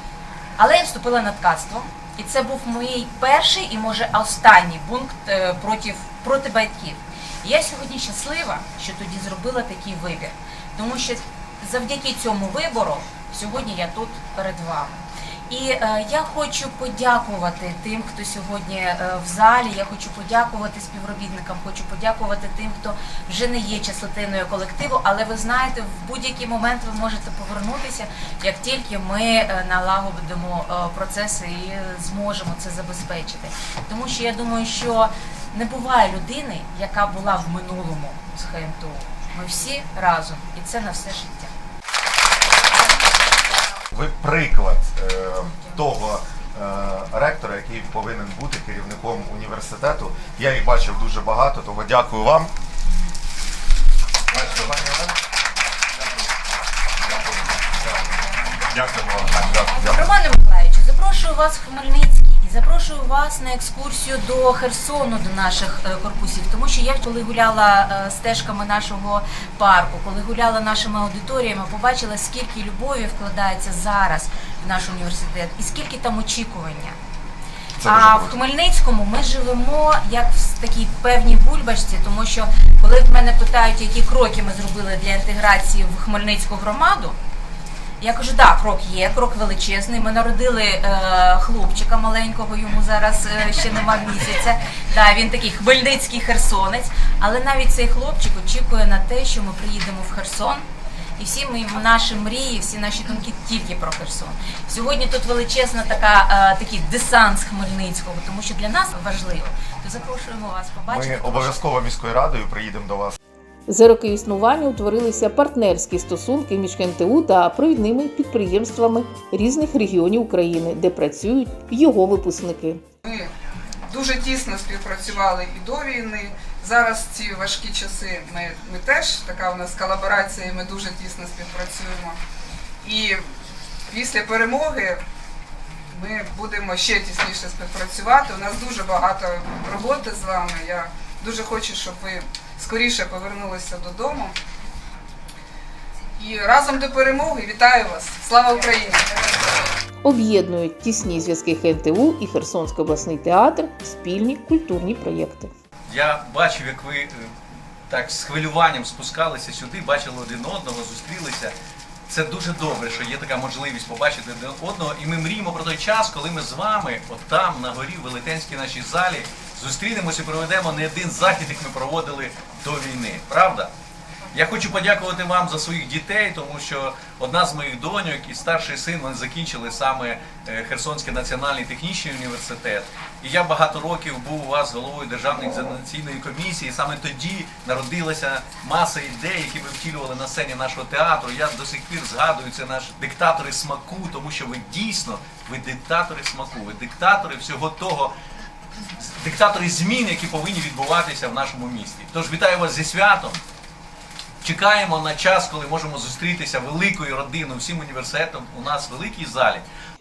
Але я вступила на ткацтво, і це був мій перший і може останній пункт е, проти, проти батьків. Я сьогодні щаслива, що тоді зробила такий вибір, тому що завдяки цьому вибору сьогодні я тут перед вами. І е, я хочу подякувати тим, хто сьогодні е, в залі. Я хочу подякувати співробітникам, хочу подякувати тим, хто вже не є частиною колективу. Але ви знаєте, в будь-який момент ви можете повернутися, як тільки ми е, налагодимо е, процеси і зможемо це забезпечити. Тому що я думаю, що не буває людини, яка була в минулому з ХМТУ. Ми всі разом, і це на все життя. Ви приклад е, того е, ректора, який повинен бути керівником університету. Я їх бачив дуже багато, тому дякую вам. Олена? Дякуємо. Дякую. Дякую. Романе Миколаївичу, запрошую вас в Хмельницький і запрошую вас на екскурсію до Херсону, до наших е, корпусів. Тому що я коли гуляла е, стежками нашого парку, коли гуляла нашими аудиторіями, побачила, скільки любові вкладається зараз в наш університет і скільки там очікування. Це А в. Хмельницькому ми живемо як в такій певній бульбашці, тому що коли в мене питають, які кроки ми зробили для інтеграції в Хмельницьку громаду, я кажу, так, крок є, крок величезний. Ми народили е, хлопчика маленького, йому зараз е, ще нема місяця. Да, він такий хмельницький херсонець. Але навіть цей хлопчик очікує на те, що ми приїдемо в Херсон. І всі ми наші мрії, всі наші думки тільки про Херсон. Сьогодні тут величезна така е, такий десант з Хмельницького, тому що для нас важливо. То запрошуємо вас побачити. Ми обов'язково міською радою приїдемо до вас. За роки існування утворилися партнерські стосунки між КНТУ та провідними підприємствами різних регіонів України, де працюють його випускники. Ми дуже тісно співпрацювали і до війни. Зараз ці важкі часи ми, ми теж така у нас колаборація, ми дуже тісно співпрацюємо. І після перемоги ми будемо ще тісніше співпрацювати. У нас дуже багато роботи з вами. Я дуже хочу, щоб ви скоріше повернулися додому. І разом до перемоги вітаю вас! Слава Україні! Об'єднують тісні зв'язки ХНТУ і Херсонський обласний театр, спільні культурні проєкти. Я бачив, як ви е, так з хвилюванням спускалися сюди, бачили один одного, зустрілися. Це дуже добре, що є така можливість побачити один одного. І ми мріємо про той час, коли ми з вами, от там, на горі, в велетенській нашій залі, зустрінемося і проведемо не один захід, як ми проводили до війни. Правда? Я хочу подякувати вам за своїх дітей, тому що одна з моїх доньок і старший син вони закінчили саме е, Херсонський національний технічний університет. І я багато років був у вас головою державної екзаменаційної комісії. Саме тоді народилася маса ідей, які ви втілювали на сцені нашого театру. Я до сих пір згадую це наш диктатори смаку, тому що ви дійсно ви диктатори смаку, ви диктатори всього того. Диктатори змін, які повинні відбуватися в нашому місті. Тож вітаю вас зі святом. Чекаємо на час, коли можемо зустрітися великою родиною, всім університетом у нас в великій залі.